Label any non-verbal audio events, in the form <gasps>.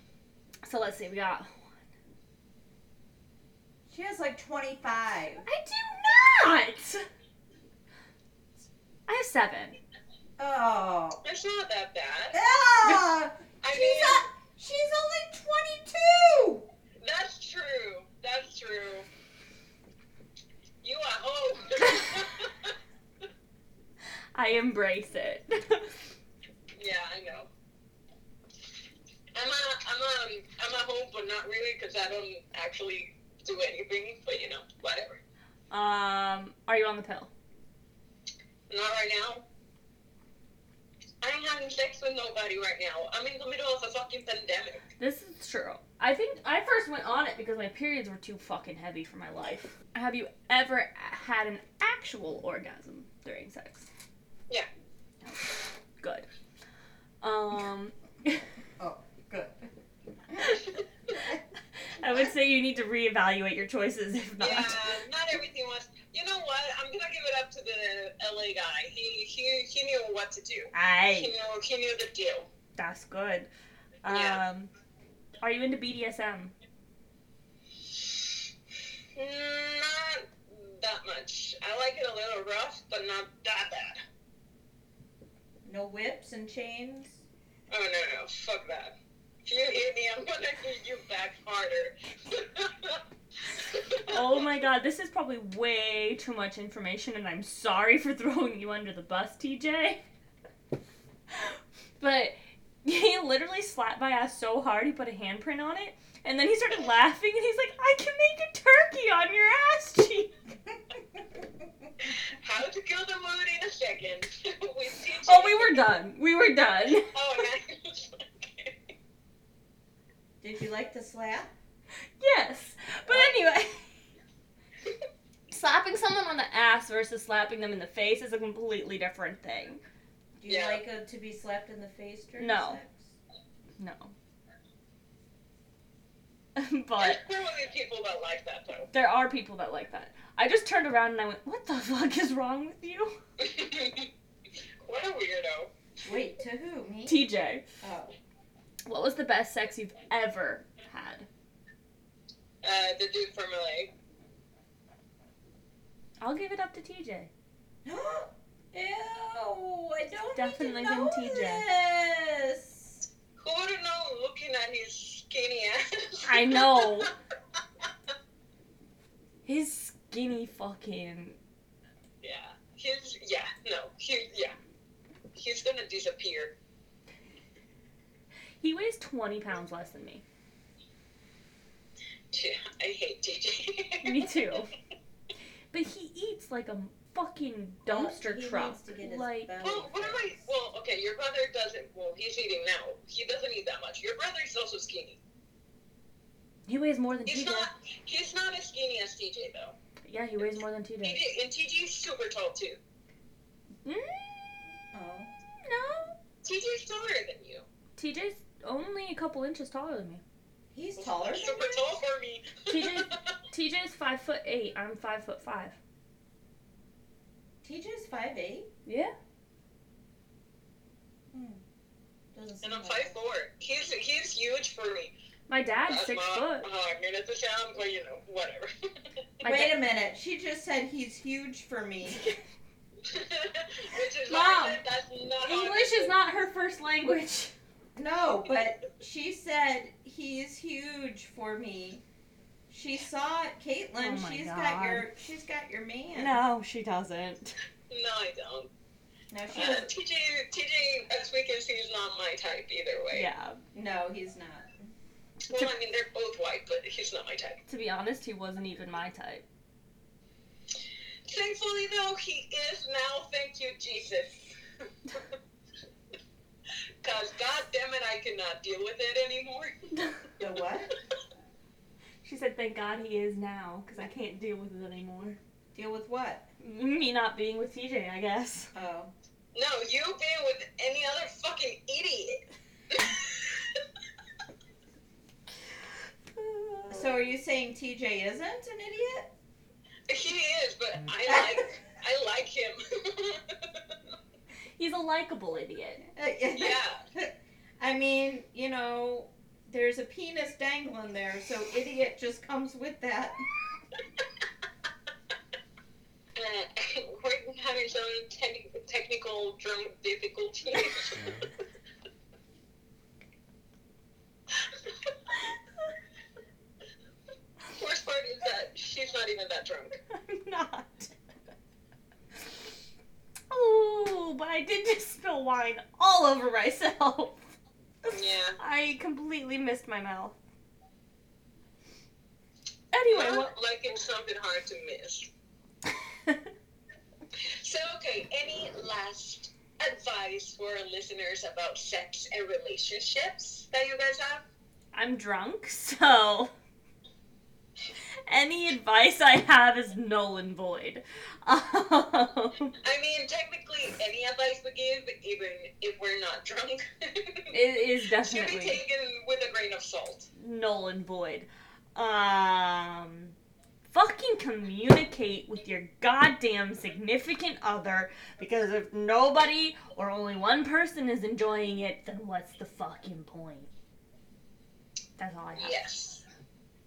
So let's see. We got. She has like 25. I do not. I have seven. Oh. That's not that bad. Ah, <laughs> I she's, mean, a, she's only 22. that's true. That's true. You are home. I embrace it. <laughs> <laughs> Yeah, I know. I'm a, I'm a, I'm a home, but not really, because I don't actually do anything. But you know, whatever. um. Are you on the pill? Not right now. I ain't having sex with nobody right now. I'm in the middle of a fucking <laughs> pandemic. This is true. I think I first went on it because my periods were too fucking heavy for my life. Have you ever a- had an actual orgasm during sex? Yeah. Good. Um. Good. I would say you need to reevaluate your choices if not. Yeah, <laughs> not everything was. You know what? I'm gonna give it up to the LA guy. He he he knew what to do. He Aye, knew he knew the deal. that's good. Um, Yeah. Are you into BDSM? Not that much. I like it a little rough, but not that bad. No whips and chains. <laughs> Oh no, no, fuck that. If you hit me, I'm gonna hit you back harder. <laughs> Oh my god, this is probably way too much information, and I'm sorry for <laughs> throwing you under the bus, TJ. But he literally slapped my ass so hard he put a handprint on it, and then he started laughing, and he's like, I can make a turkey on your ass cheek. How to kill the mood in a second. <laughs> we teach Oh, you- we were done. We were done. Oh, nice. Okay. Did you like the slap? Yes. But anyway, slapping someone on the ass versus slapping them in the face is a completely different thing. Do you Yeah. like uh, to be slapped in the face during No. sex? No. <laughs> but There's probably people that like that though. there are people that like that. I just turned around and I went, "What the <laughs> fuck is wrong with you?" <laughs> what a weirdo. Wait, to who? Me? TJ, Oh. what was the best sex you've ever had? Uh, the dude from LA. I'll give it up to TJ. <gasps> Ew, I don't Definitely need to know been TJ. this. Who would have known looking at his skinny ass? I know. His skinny fucking <laughs> yeah. He's yeah. No. He yeah. He's gonna disappear. <laughs> He weighs 20 pounds less than me. I hate TJ. Me too. But he eats like a fucking dumpster He needs truck. to get his Like belly <laughs> Well, what am I? fixed. Well, okay, your brother doesn't. Well, he's eating now. He doesn't eat that much. Your brother is also skinny. he weighs more than He's TJ. not. He's not as skinny as TJ though. Yeah, he weighs more than TJ. TJ and TJ's super tall too. Mm, Oh. no, TJ's taller than you. TJ's only a couple inches taller than me. He's taller than Super you? tall for me. TJ TJ's five foot eight. I'm five foot five. TJ's 5'8? Yeah. Doesn't <laughs> seem and I'm like five it. four. He's he's huge for me. My dad's six my, foot. Oh, I mean, it's a sound, but you know, whatever. <laughs> My Wait da- a minute. She just said he's huge for <laughs> me. <laughs> Which is Mom, why I said that's not how I English meant is it. not her first language. No, but she said he's huge for me. She saw it, Oh Caitlin. my she's God. got your she's got your man. No, she doesn't. No, I don't. No, she Uh, doesn't. TJ, TJ, as weak as he's not my type either way. Yeah. No, he's not. Well, I mean, they're both white, but he's not my type. To be honest, he wasn't even my type. Thankfully, though, he is now. Thank you, Jesus. <laughs> Because, God damn it, I cannot deal with it anymore. The what? <laughs> <laughs> She said, "Thank God he is now, because I can't deal with it anymore." Deal with what? Me not being with TJ, I guess. Oh. No, you being with any other fucking idiot. <laughs> So are you saying TJ isn't an idiot? he is, but Mm. I like, I like him. He's a likable idiot. <laughs> <laughs> yeah. I mean, you know, there's a penis dangling there, so idiot just comes with that. Uh, We're having some te- technical drum difficulties. <laughs> Worst part is that she's not even that drunk. I'm not. Oh, but I did just spill wine all over myself. Yeah. I completely missed my mouth. Anyway, Not like it's something hard to miss. what? <laughs> So, okay, any last advice for our listeners about sex and relationships that you guys have? I'm drunk, so any advice I have is null and void. Um, I mean, technically, any advice we give, even if we're not drunk, <laughs> it is should be definitely taken with a grain of salt. null and void. Um, fucking communicate with your goddamn significant other because if nobody or only one person is enjoying it, then what's the fucking point? That's all I have. Yes.